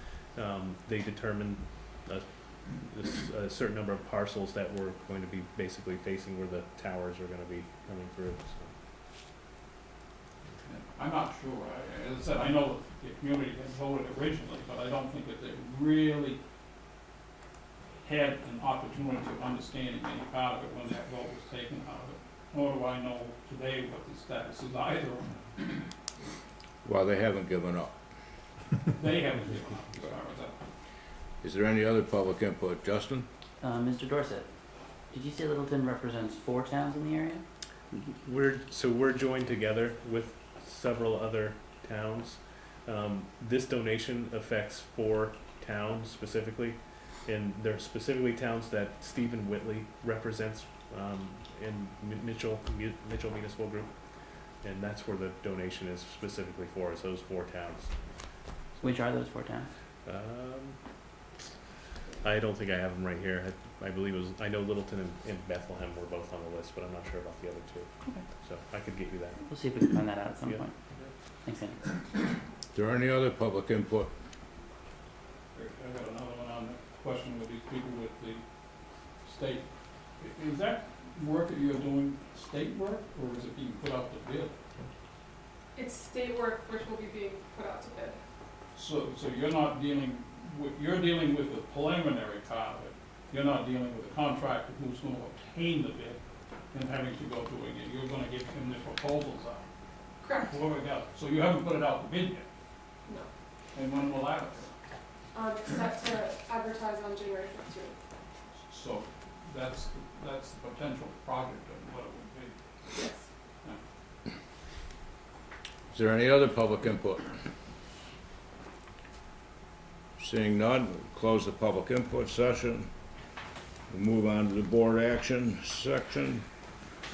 um, they determined a, a s- a certain number of parcels that were going to be basically facing where the towers are gonna be coming through, so. I'm not sure, I, as I said, I know the community had voted originally, but I don't think that they really had an opportunity of understanding any part of it when that vote was taken out of it. Nor do I know today what the status is either, Well, they haven't given up. they haven't given up as far as that. Is there any other public input? Justin? Uh, Mr. Dorset, did you say Littleton represents four towns in the area? We're, so we're joined together with several other towns. Um, this donation affects four towns specifically, and they're specifically towns that Stephen Whitley represents, um, in Mi- Mitchell, Mi- Mitchell Municipal Group. And that's where the donation is specifically for, is those four towns. Which are those four towns? Um, I don't think I have them right here. I, I believe it was, I know Littleton and, and Bethlehem were both on the list, but I'm not sure about the other two. Okay. So I could get you that. We'll see if we can find that out at some Yeah. point. Thanks, Andy. Is there any other public input? I got another one on the question with these people with the state. I- Is that work that you're doing state work, or is it being put out to bid? It's state work which will be being put out to bid. So, so you're not dealing, with you're dealing with the preliminary part of it. You're not dealing with the contractor who's gonna obtain the bid and having to go doing it. You're gonna give him the proposals out, Correct? whoever got it. So you haven't put it out to bid yet, No. and when will that occur? Um, it's set to advertise on January fifteenth. So that's, that's the potential project of what it would be. Yes. Is there any other public input? Seeing none, we'll close the public input session. We'll move on to the board action section.